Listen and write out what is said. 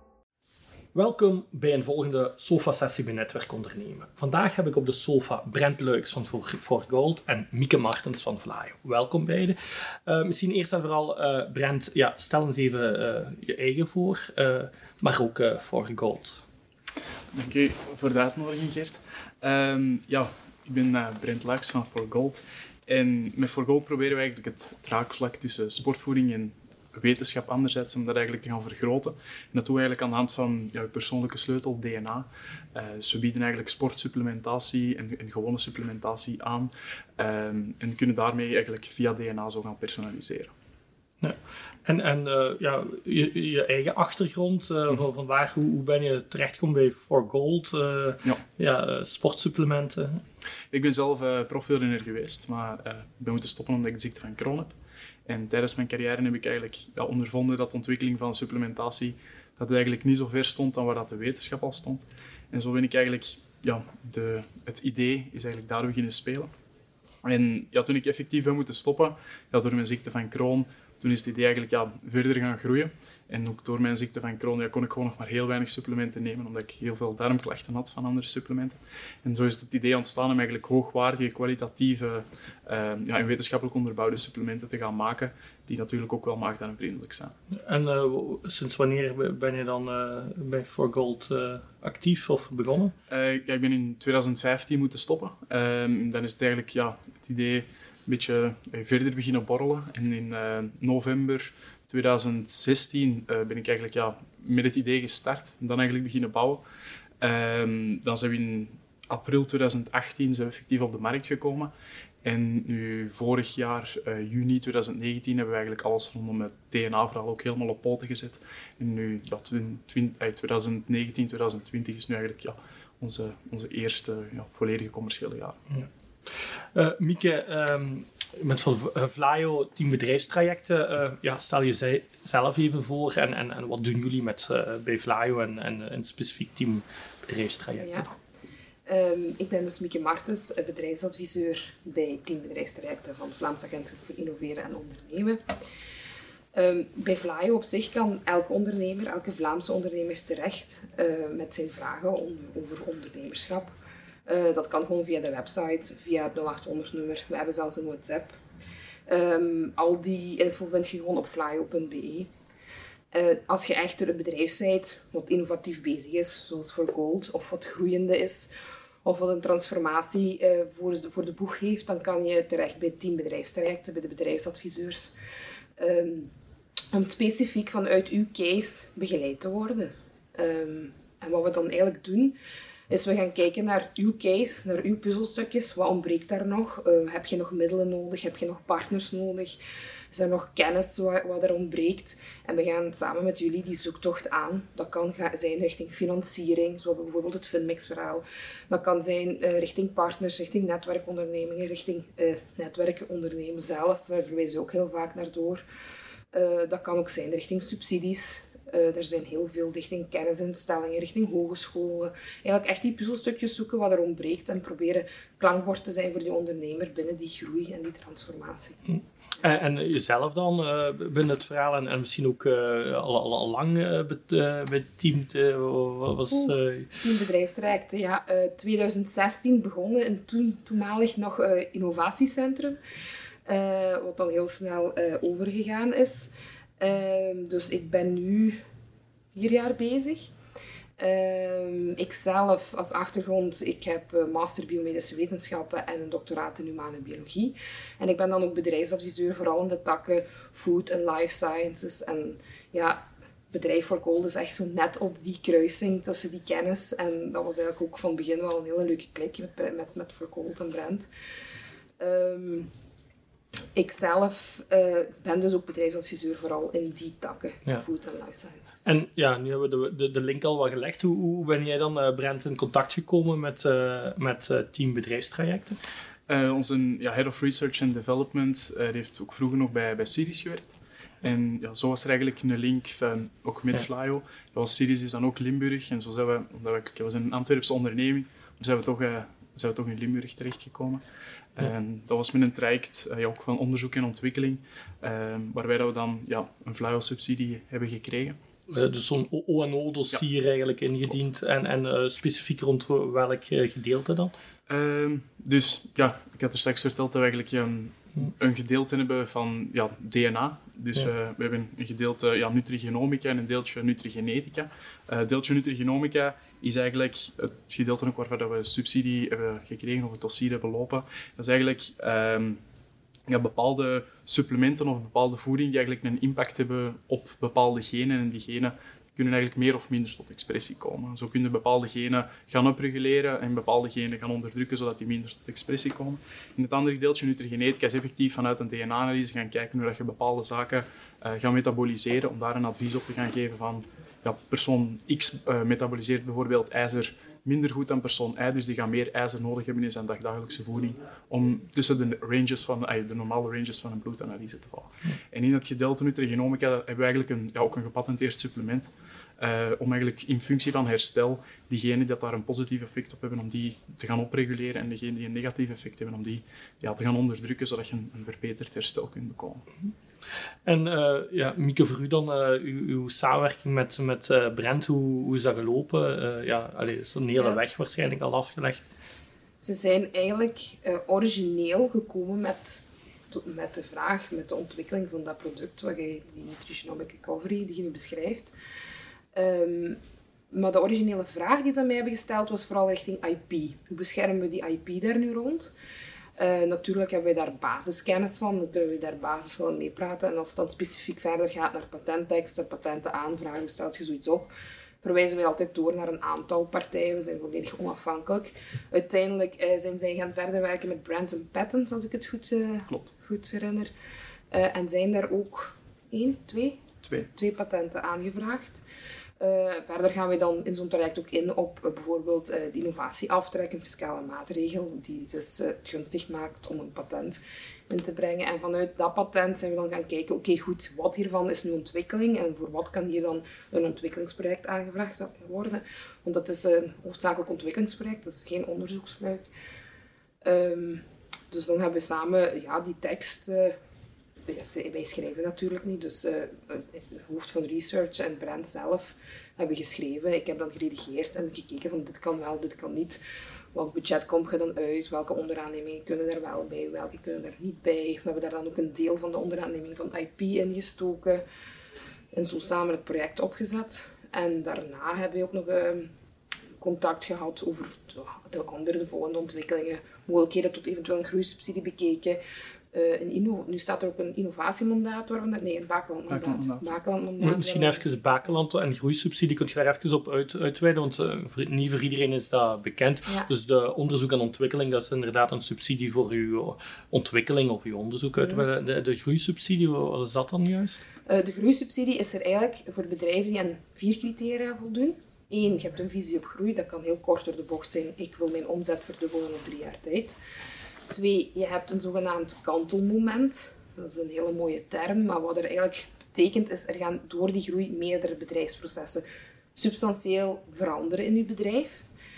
Welkom bij een volgende sofa-sessie bij Netwerk Ondernemen. Vandaag heb ik op de sofa Brent Leuks van For Gold en Mieke Martens van Vlaio. Welkom beiden. Uh, misschien eerst en vooral, uh, Brent, ja, stel eens even uh, je eigen voor, maar ook For Gold. Dank u voor de uitnodiging, Gert. Um, ja, ik ben Brent Leuks van For Gold. En met For Gold proberen we eigenlijk het draagvlak tussen sportvoeding en wetenschap anderzijds om dat eigenlijk te gaan vergroten. En dat doen we eigenlijk aan de hand van ja, persoonlijke sleutel, DNA. Uh, eh, dus we bieden eigenlijk sportsupplementatie en, en gewone supplementatie aan um, en kunnen daarmee eigenlijk via DNA zo gaan personaliseren. Ja. En, en uh, ja, je, je, eigen achtergrond, uh, van, vandaag, hoe, hoe, ben je terechtgekomen bij For Gold, uh, ja. ja sportsupplementen? Ik ben zelf uh, geweest, maar ik ben moeten stoppen omdat ik de ziekte van Crohn heb. En tijdens mijn carrière heb ik eigenlijk ondervonden dat de ontwikkeling van supplementatie dat eigenlijk niet zo ver stond dan waar dat de wetenschap al stond. En zo ben ik eigenlijk, ja, de, het idee is eigenlijk daar beginnen spelen. En ja, toen ik effectief heb moeten stoppen, ja, door mijn ziekte van Crohn, toen is het idee eigenlijk ja, verder gaan groeien. En ook door mijn ziekte van Crohn ja, kon ik gewoon nog maar heel weinig supplementen nemen, omdat ik heel veel darmklachten had van andere supplementen. En zo is het idee ontstaan om eigenlijk hoogwaardige, kwalitatieve uh, ja, en wetenschappelijk onderbouwde supplementen te gaan maken, die natuurlijk ook wel maagdarmvriendelijk zijn. En uh, sinds wanneer ben je dan uh, bij For Gold actief of begonnen? ja, ik ben in 2015 moeten stoppen. Ehm, dan is het eigenlijk ja, het idee beetje verder beginnen borrelen. En in november 2016 uh, eh, ben ik eigenlijk ja, met het idee gestart en dan eigenlijk beginnen bouwen. Um, dan zijn we in april 2018 zijn we effectief op de markt gekomen. En nu vorig jaar, juni 2019, hebben we eigenlijk alles rondom het DNA-verhaal ook helemaal op poten gezet. En nu, ja, 2019, 2020 is nu eigenlijk ja, onze, onze eerste ja, volledige commerciële jaar. Ja. Uh, Mieke, um, met van Vlaio team bedrijfstrajecten. Uh, ja, stel je zelf even voor en, en, en wat doen jullie met, uh, bij Vlaio en, en specifiek team bedrijfstrajecten? Ja. Um, ik ben dus Mieke Martens, bedrijfsadviseur bij team bedrijfstrajecten van Vlaams Agentschap voor Innoveren en Ondernemen. Um, bij Vlaio op zich kan elke ondernemer, elke Vlaamse ondernemer terecht met zijn vragen over ondernemerschap. Uh, dat kan gewoon via de website, via het 0800-nummer. We hebben zelfs een WhatsApp. Um, al die info vind je gewoon op flyo.be. Eh, als je echt een bedrijf bent wat innovatief bezig is, zoals voor Gold, of wat groeiende is, of wat een transformatie uh, voor, de, voor de boeg heeft, dan kan je terecht bij team bedrijfstrajecten, bij de bedrijfsadviseurs, um, om specifiek vanuit uw case begeleid te worden. Um, en wat we dan eigenlijk doen, is we gaan kijken naar uw case, naar uw puzzelstukjes. Wat ontbreekt daar nog? Uh, heb je nog middelen nodig? Heb je nog partners nodig? Is er nog kennis wat, wat er ontbreekt? En we gaan samen met jullie die zoektocht aan. Dat kan zijn richting financiering, zoals bijvoorbeeld het Finmix-verhaal. Dat kan zijn uh, richting partners, richting netwerkondernemingen, richting uh, zelf. Daar verwijzen we ook heel vaak naar door. dat kan ook zijn richting subsidies. Uh, er zijn heel veel richting kennisinstellingen, richting hogescholen. Eigenlijk echt die puzzelstukjes zoeken wat er ontbreekt en proberen klankbord te zijn voor die ondernemer binnen die groei en die transformatie. Hm. En, en, jezelf dan uh, binnen het verhaal en, en misschien ook uh, al, al, al, lang uh, beteamd? was, Team bedrijfstrajecten, ja. 2016 begonnen in toen, toenmalig nog innovatiecentrum, wat dan heel snel overgegaan is. Um, dus ik ben nu vier jaar bezig. Um, ik zelf als achtergrond, ik heb uh, master biomedische wetenschappen en een doctoraat in humane biologie. En ik ben dan ook bedrijfsadviseur, vooral in de takken food en life sciences. En ja, bedrijf voor Gold is echt zo net op die kruising tussen die kennis. En dat was eigenlijk ook van het begin wel een hele leuke klik met, met, met For Gold en Brand. Um, ik zelf uh, ben dus ook bedrijfsadviseur vooral in die takken, food en life sciences. En ja, nu hebben we de, de, de link al wat gelegd. Hoe, hoe ben jij dan, uh, Brent, in contact gekomen met, uh, met team bedrijfstrajecten? Uh, onze ja, Head of Research and Development uh, heeft ook vroeger nog bij, bij Siris gewerkt. En ja, zo was er eigenlijk een link van, ook met ja. Flyo. Dat was Siris is dan ook Limburg. En zo zijn we, omdat we, was een Antwerpse onderneming, zijn we toch, uh, zijn we toch in Limburg terechtgekomen. En dat was met een traject ja, ook van onderzoek en ontwikkeling, waarbij dat we dan ja, een Flyo-subsidie hebben gekregen. dus zo'n O&O-dossier ja. eigenlijk ingediend en, en specifiek rond welk gedeelte dan? Ehm, dus ja, ik had er straks verteld dat we eigenlijk um, een gedeelte hebben van ja, DNA. Dus ja. we, we, hebben een gedeelte ja, nutrigenomica en een deeltje nutrigenetica. Uh, deeltje nutrigenomica is eigenlijk het gedeelte ook waarvan we subsidie hebben gekregen of het dossier hebben lopen. Dat is eigenlijk um, ja, bepaalde supplementen of bepaalde voeding die eigenlijk een impact hebben op bepaalde genen. En die genen kunnen eigenlijk meer of minder tot expressie komen. Zo kunnen bepaalde genen gaan upreguleren en bepaalde genen gaan onderdrukken, zodat die minder tot expressie komen. In het andere gedeeltje, nutrigenetica, is effectief vanuit een DNA-analyse gaan kijken hoe dat je bepaalde zaken uh, gaat metaboliseren, om daar een advies op te gaan geven van ja, persoon X uh, metaboliseert bijvoorbeeld ijzer minder goed dan persoon Y, dus die gaan meer ijzer nodig hebben in zijn dagdagelijkse voeding om tussen de, ranges van, de normale ranges van een bloedanalyse te vallen. En in het gedeelte nutrigenomica hebben we eigenlijk een, ja, ook een gepatenteerd supplement uh, om eigenlijk in functie van herstel diegenen die daar een positief effect op hebben, om die te gaan opreguleren en diegenen die een negatief effect hebben, om die ja, te gaan onderdrukken, zodat je een verbeterd herstel kunt bekomen. En uh, ja, Mieke, voor u dan, uh, uw, uw, samenwerking met, met uh, Brent, hoe, hoe is dat gelopen? ja, allee, is een hele ja. weg waarschijnlijk al afgelegd. Ze zijn eigenlijk origineel gekomen met, met de vraag, met de ontwikkeling van dat product, wat je, die Nutritionomic Recovery, die je nu beschrijft. Um, maar de originele vraag die ze aan mij hebben gesteld was vooral richting IP. Hoe beschermen we die IP daar nu rond? Uh, natuurlijk hebben wij daar basiskennis van, dan kunnen we daar basis wel mee praten. En als het dan specifiek verder gaat naar patentteksten, patenten aanvragen, hoe stelt je zoiets op, verwijzen wij altijd door naar een aantal partijen. We zijn volledig onafhankelijk. Uiteindelijk uh, zijn zij gaan verder werken met brands and patents, als ik het goed, uh, goed herinner. en zijn daar ook één, twee? Twee. Twee patenten aangevraagd. Uh, verder gaan we dan in zo'n traject ook in op uh, bijvoorbeeld uh, de innovatieaftrek, een fiscale maatregel, die dus het gunstig maakt om een patent in te brengen. En vanuit dat patent zijn we dan gaan kijken, oké goed, wat hiervan is nu ontwikkeling en voor wat kan hier dan een ontwikkelingsproject aangevraagd worden. Want dat is een hoofdzakelijk ontwikkelingsproject, dat is geen onderzoeksproject. Um, dus dan hebben we samen ja, die tekst ja, wij schrijven natuurlijk niet, dus uh, het hoofd van research en brand zelf hebben geschreven. Ik heb dan geredigeerd en gekeken van dit kan wel, dit kan niet. Welk budget komt je dan uit? Welke onderaannemingen kunnen er wel bij? Welke kunnen er niet bij? We hebben daar dan ook een deel van de onderaanneming van IP ingestoken. En zo samen het project opgezet. En daarna hebben we ook nog uh, contact gehad over de andere, de volgende ontwikkelingen. Mogelijkheden tot eventueel een groeisubsidie bekeken. Uh, een nu staat er ook een innovatiemandaat waarvan nee, een bakelandmandaat. bakelandmandaat. Misschien even bakeland en groeisubsidie, kun je daar even op uit, uitweiden, want uh, voor, niet voor iedereen is dat bekend. Ja. Dus de onderzoek en ontwikkeling, dat is inderdaad een subsidie voor uw ontwikkeling of uw onderzoek. Uit, ja. de, de groeisubsidie, wat is dat dan juist? Uh, de groeisubsidie is er eigenlijk voor bedrijven die aan vier criteria voldoen. Eén, je hebt een visie op groei, dat kan heel kort door de bocht zijn. Ik wil mijn omzet verdubbelen op drie jaar tijd. Twee, je hebt een zogenaamd kantelmoment. Dat is een hele mooie term, maar wat er eigenlijk betekent is, er gaan door die groei meerdere bedrijfsprocessen substantieel veranderen in je bedrijf.